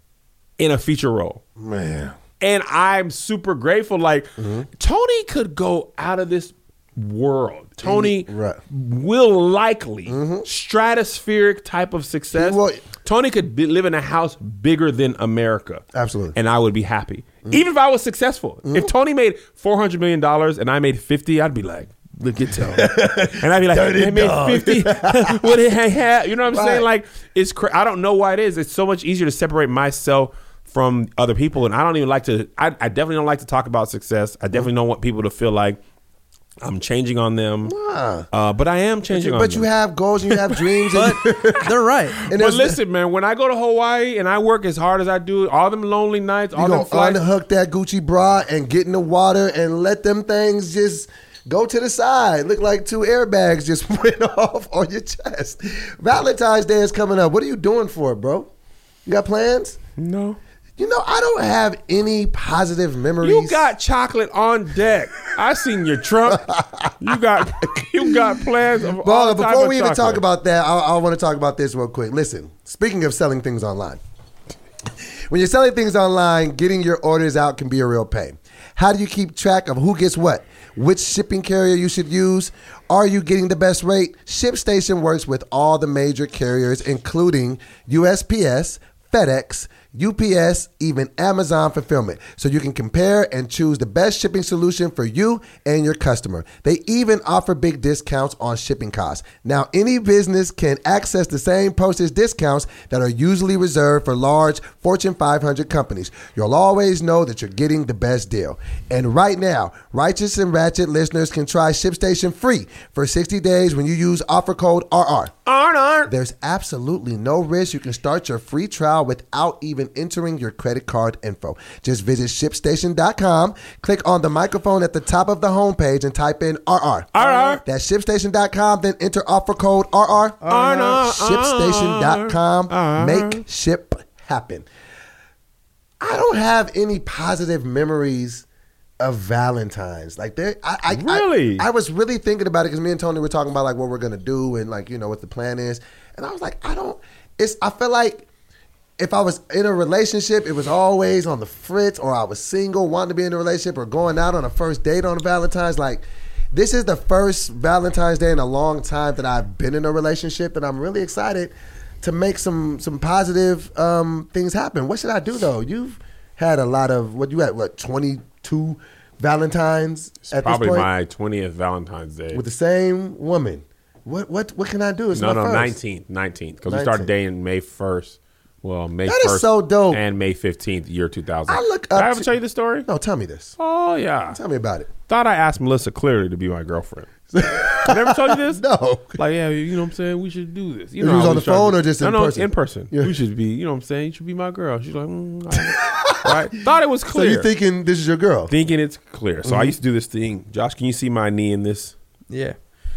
in a feature role, man. and I'm super grateful. Like, Mm-hmm. Tony could go out of this world. Tony Mm, Right. Mm-hmm. will likely stratospheric type of success. He will. Tony could be, live in a house bigger than America. Absolutely. And I would be happy. Mm-hmm. Even if I was successful. If Tony made $400 million and I made 50, I'd be like, look at Tony. and I'd be like, Dirty they made dog." 50. what it had, had- You know what I'm saying? Right. Like, it's cra- I don't know why it is. It's so much easier to separate myself from other people. And I don't even like to, I, I definitely don't like to talk about success. I definitely don't want people to feel like I'm changing on them. Nah. Uh, but I am changing on But them. you have goals and you have dreams. and They're right. and But there's- listen, man, when I go to Hawaii and I work as hard as I do, all them lonely nights, all you them gonna flights, unhook that Gucci bra and get in the water and let them things just go to the side. Look like two airbags just went off on your chest. Valentine's Day is coming up. What are you doing for it, bro? You got plans? no. You know, I don't have any positive memories. You got chocolate on deck. I seen your trunk. You got you got plans of all Well, type before of we even talk chocolate. about that, I, I want to talk about this real quick. Listen, speaking of selling things online, when you're selling things online, getting your orders out can be a real pain. How do you keep track of who gets what? Which shipping carrier you should use? Are you getting the best rate? ShipStation works with all the major carriers, including USPS, FedEx, UPS, even Amazon Fulfillment, so you can compare and choose the best shipping solution for you and your customer. They even offer big discounts on shipping costs. Now, any business can access the same postage discounts that are usually reserved for large Fortune 500 companies. You'll always know that you're getting the best deal. And right now, Righteous and Ratchet listeners can try ShipStation free for 60 days when you use offer code RR. Arn, arn. There's absolutely no risk. You can start your free trial without even entering your credit card info. Just visit shipstation.com, click on the microphone at the top of the homepage, and type in RR. RR. That's shipstation.com, then enter offer code RR. RR. Shipstation.com. Make ship happen. I don't have any positive memories of Valentine's. Like there, I, I I- Really? I, was really thinking about it because me and Tony were talking about like what we're gonna do and like you know what the plan is, and I was like, I don't. It's I feel like if I was in a relationship, it was always on the fritz, or I was single, wanting to be in a relationship, or going out on a first date on Valentine's. Like this is the first Valentine's Day in a long time that I've been in a relationship, and I'm really excited to make some some positive um, things happen. What should I do though? You've had a lot of what you had what twenty two Valentines at Probably this point my twentieth Valentine's Day. with the same woman. What what what can I do? It's no, my no, first. nineteenth, nineteenth, because we 19th. started dating May first. Well, May That is first, so dope. and May fifteenth, year two thousand. I look Did up I ever to- tell you the story? No, tell me this. Oh yeah. Tell me about it. Thought I asked Melissa clearly to be my girlfriend. Never told you this? No. Like, yeah, you know what I'm saying? We should do this. You You know, was I on the trying phone to- or just No, in no, person? in person. Yeah. We should be, you know what I'm saying? You should be my girl. She's like, mm, all right. right? Thought it was So clear. you Mm-hmm. thinking this is your girl? thinking it's clear. So I used to do this thing. Josh, can you see my knee in this? Yeah.